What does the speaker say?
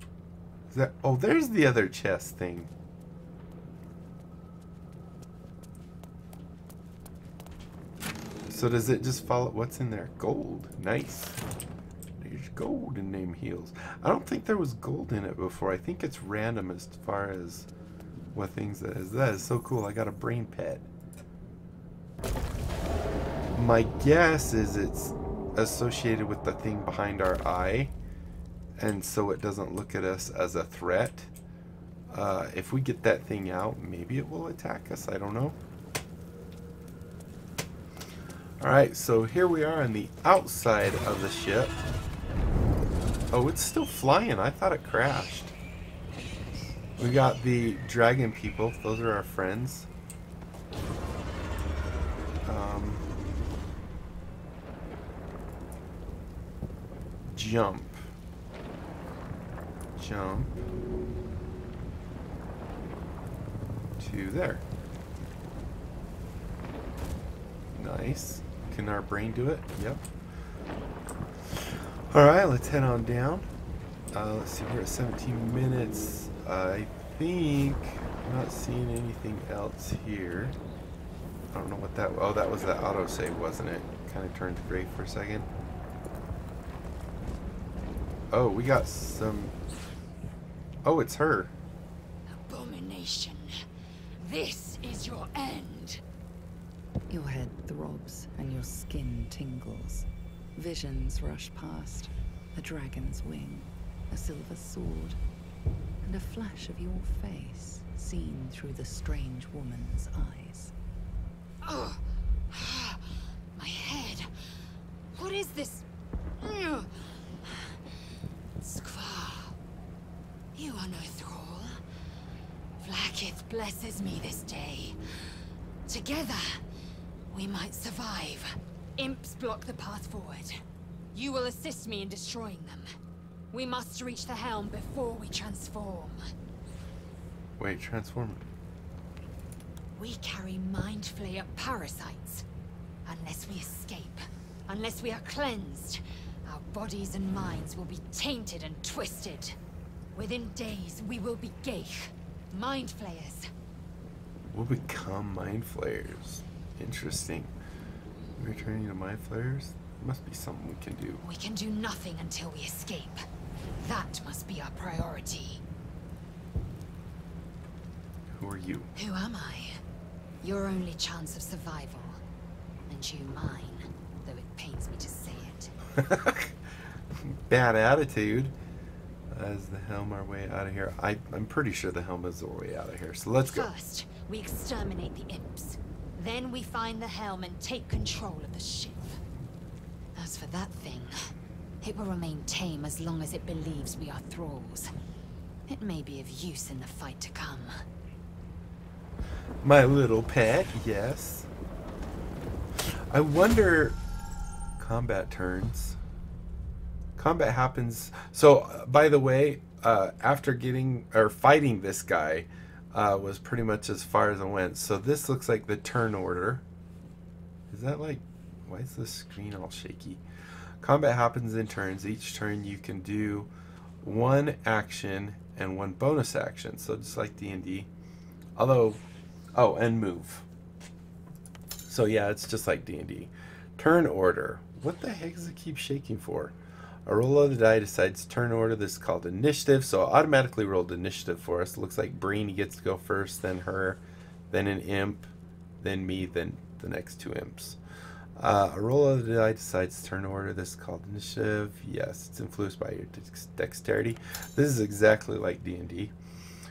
That, oh, there's the other chest thing. So does it just follow what's in there? Gold. Nice. There's gold in name heals. I don't think there was gold in it before. I think it's random as far as what things that is. That is so cool. I got a brain pet. My guess is it's associated with the thing behind our eye, and so it doesn't look at us as a threat. Uh, if we get that thing out, maybe it will attack us. I don't know. Alright, so here we are on the outside of the ship. Oh, it's still flying. I thought it crashed. We got the dragon people. Those are our friends. Um, jump. Jump. To there. Nice. Can our brain do it? Yep. Alright, let's head on down. Uh, let's see, we're at 17 minutes. I think I'm not seeing anything else here. I don't know what that Oh, that was the autosave, wasn't it? Kind of turned gray for a second. Oh, we got some... Oh, it's her. Abomination. This is your end. Your head throbs and your skin tingles. Visions rush past. A dragon's wing, a silver sword, and a flash of your face seen through the strange woman's eyes. Oh, my head. What is this? Ugh. Tsk'va, you are no thrall. Vlaakith blesses me this day. Together, we might survive. Imps block the path forward. You will assist me in destroying them. We must reach the helm before we transform. Wait, transform. We carry Mind Flayer parasites. Unless we escape, unless we are cleansed, our bodies and minds will be tainted and twisted. Within days, we will be ghaik, Mind Flayers. We'll become mind flayers. Interesting. Returning to mind flayers? Must be something we can do. We can do nothing until we escape. That must be our priority. Who are you? Who am I? Your only chance of survival. And you mine, though it pains me to say it. Bad attitude. As the helm our way out of here. I, I'm pretty sure the helm is our way out of here. So let's go. First, we exterminate the imps. Then we find the helm and take control of the ship. As for that thing, it will remain tame as long as it believes we are thralls. It may be of use in the fight to come. My little pet, yes. I wonder. Combat turns. Combat happens. So, uh, by the way, uh, after getting or fighting this guy, uh, was pretty much as far as I went. So this looks like the turn order. Is that like? Why is the screen all shaky? Combat happens in turns. Each turn you can do one action and one bonus action. So just like D and D. Although Oh, and move. So yeah, it's just like D&D. Turn order. What the heck does it keep shaking for? A roll of the die decides turn order. This is called initiative. So automatically rolled initiative for us. Looks like Brainy gets to go first, then her, then an imp, then me, then the next two imps. Uh, a roll of the die decides turn order. This is called initiative. Yes, it's influenced by your dex- dexterity. This is exactly like D&D.